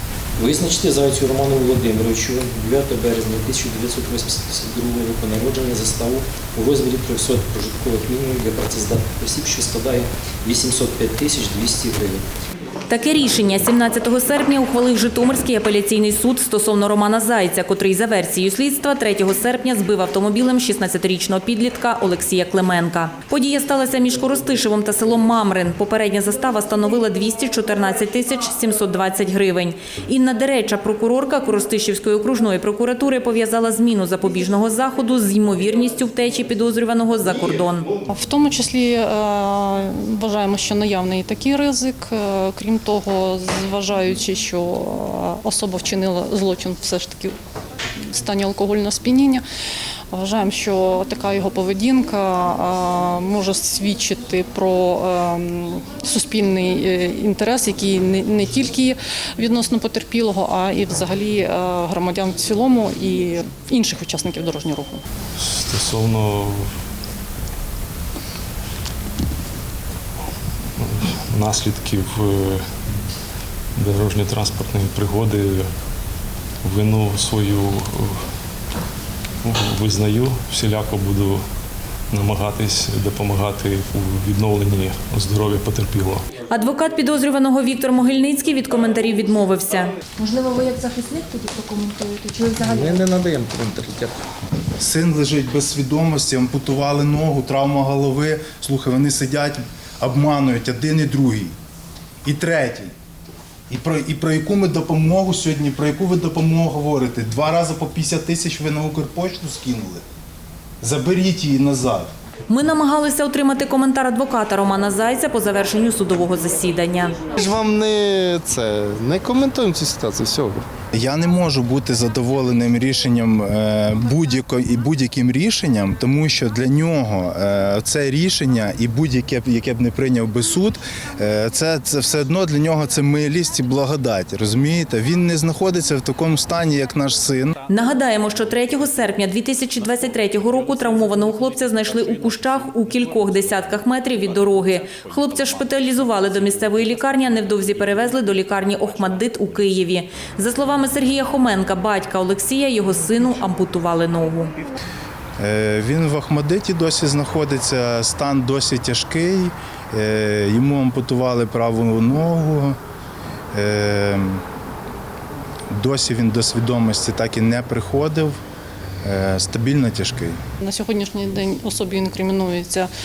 Визначити зайцю Роману Володимировичу 9 березня 1982 року народження заставу у розмірі 300 прожиткових мінімумів для працездатних осіб, що складає 805 тисяч 200 гривень. Таке рішення 17 серпня ухвалив Житомирський апеляційний суд стосовно Романа Зайця, котрий за версією слідства 3 серпня збив автомобілем 16-річного підлітка Олексія Клименка. Подія сталася між Коростишевом та селом Мамрин. Попередня застава становила 214 тисяч 720 гривень. Інна Дереча, прокурорка Коростишівської окружної прокуратури, пов'язала зміну запобіжного заходу з ймовірністю втечі підозрюваного за кордон. В тому числі е, вважаємо, що наявний такий ризик. Е, Того, зважаючи, що особа вчинила злочин все ж таки в стані алкогольного сп'яніння, вважаємо, що така його поведінка може свідчити про е, суспільний е, інтерес, який не- не тільки відносно потерпілого, а і взагалі е, громадян в цілому і інших учасників дорожнього руху. Стосовно наслідків е, дорожньо-транспортної пригоди вину свою е, визнаю, всіляко буду намагатись допомагати у відновленні здоров'я потерпілого. Адвокат підозрюваного Віктор Могильницький від коментарів відмовився. Можливо, ви як захисник тоді прокоментуєте? Чи ви взагалі Ми не надаємо коментарів. Син лежить без свідомості, ампутували ногу, травма голови. Слухай, вони сидять, обманують один і другий, і третій. І про, і про яку ми допомогу сьогодні, про яку ви допомогу говорите? Два рази по 50 тисяч ви на Укрпошту скинули? Заберіть її назад. Ми намагалися отримати коментар адвоката Романа Зайця по завершенню судового засідання. Ми ж вам не це не коментуємо цю ситуацію. Всього. Я не можу бути задоволеним рішенням е, будь-яко- і будь-яким рішенням, тому що для нього е, це рішення і будь-яке, яке б не прийняв би суд, е, це, це все одно для нього це милість і благодать. Розумієте? Він не знаходиться в такому стані, як наш син. Нагадаємо, що 3 серпня 2023 року травмованого хлопця знайшли у кущах у кількох десятках метрів від дороги. Хлопця шпиталізували до місцевої лікарні, а невдовзі перевезли до лікарні Охмаддит у Києві. За словами Сергія Хоменка, батька Олексія, його сину ампутували ногу. Е, Він в Ахмадиті досі знаходиться, стан досі тяжкий. Е, Йому ампутували праву ногу. Е, Досі він до свідомості так і не приходив. Е, Стабільно тяжкий. На сьогоднішній день особі інкримінується